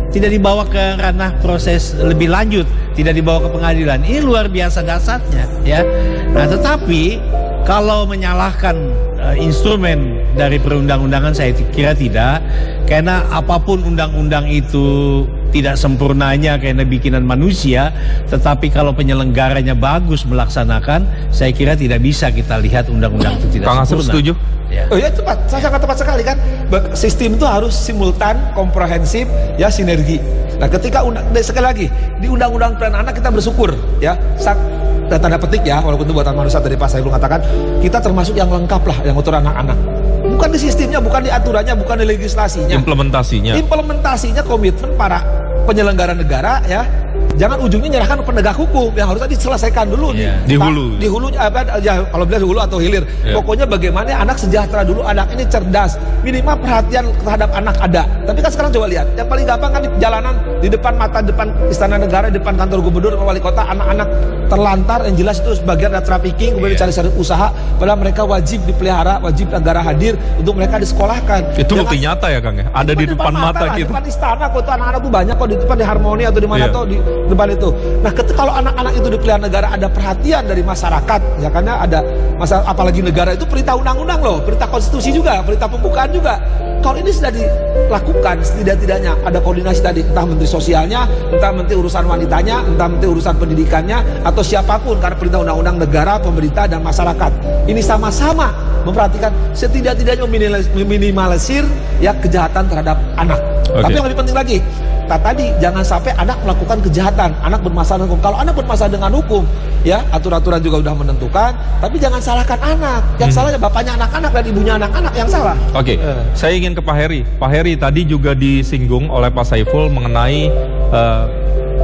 tidak dibawa ke ranah proses lebih lanjut, tidak dibawa ke pengadilan. Ini luar biasa dasarnya, ya. Nah, tetapi kalau menyalahkan uh, instrumen dari perundang-undangan saya kira tidak, karena apa pun undang-undang itu tidak sempurnanya karena bikinan manusia, tetapi kalau penyelenggaranya bagus melaksanakan, saya kira tidak bisa kita lihat undang-undang itu tidak Kang sempurna. setuju? Ya. Oh ya tepat, saya sangat tepat sekali kan. Sistem itu harus simultan, komprehensif, ya sinergi. Nah ketika undang, sekali lagi di undang-undang peran anak kita bersyukur ya. Sak, tanda petik ya, walaupun itu buatan manusia tadi Pak Saiful katakan, kita termasuk yang lengkap lah yang untuk anak-anak. Bukan di sistemnya, bukan di aturannya, bukan di legislasinya. Implementasinya. Implementasinya komitmen para penyelenggara negara ya jangan ujungnya menyerahkan penegak hukum. Yang harusnya diselesaikan dulu. Yeah. di, di hulu. di hulu apa ya kalau bilang di hulu atau hilir. Yeah. pokoknya bagaimana anak sejahtera dulu. Anak ini cerdas. Minimal perhatian terhadap anak ada. Tapi kan sekarang coba lihat. Yang paling gampang kan di jalanan di depan mata depan istana negara di depan kantor gubernur wali kota anak-anak terlantar. Yang jelas itu sebagian ada trafficking kemudian yeah. cari usaha. Padahal mereka wajib dipelihara wajib negara hadir untuk mereka disekolahkan. Itu ya bukti kan? nyata ya Kang ya? Ada di, di depan, depan mata, mata gitu depan istana. Kok itu anak-anak tuh banyak kok di depan di harmoni atau di mana yeah. tuh di depan itu. Nah, ketika kalau anak-anak itu dipelihara negara ada perhatian dari masyarakat, ya karena ada masa apalagi negara itu perintah undang-undang loh, perintah konstitusi juga, perintah pembukaan juga. Kalau ini sudah dilakukan setidak-tidaknya ada koordinasi tadi entah menteri sosialnya, entah menteri urusan wanitanya, entah menteri urusan pendidikannya atau siapa pun karena perintah undang-undang negara, pemerintah dan masyarakat. Ini sama-sama memperhatikan setidak-tidaknya meminimalisir ya kejahatan terhadap anak. Okay. Tapi yang lebih penting lagi, tak tadi jangan sampai anak melakukan kejahatan, anak bermasalah hukum. Kalau anak bermasalah dengan hukum, ya aturan-aturan juga sudah menentukan, tapi jangan salahkan anak. Yang hmm. salahnya bapaknya anak-anak dan ibunya anak-anak yang salah. Oke, okay. uh. saya ingin ke Pak Heri. Pak Heri tadi juga disinggung oleh Pak Saiful mengenai uh,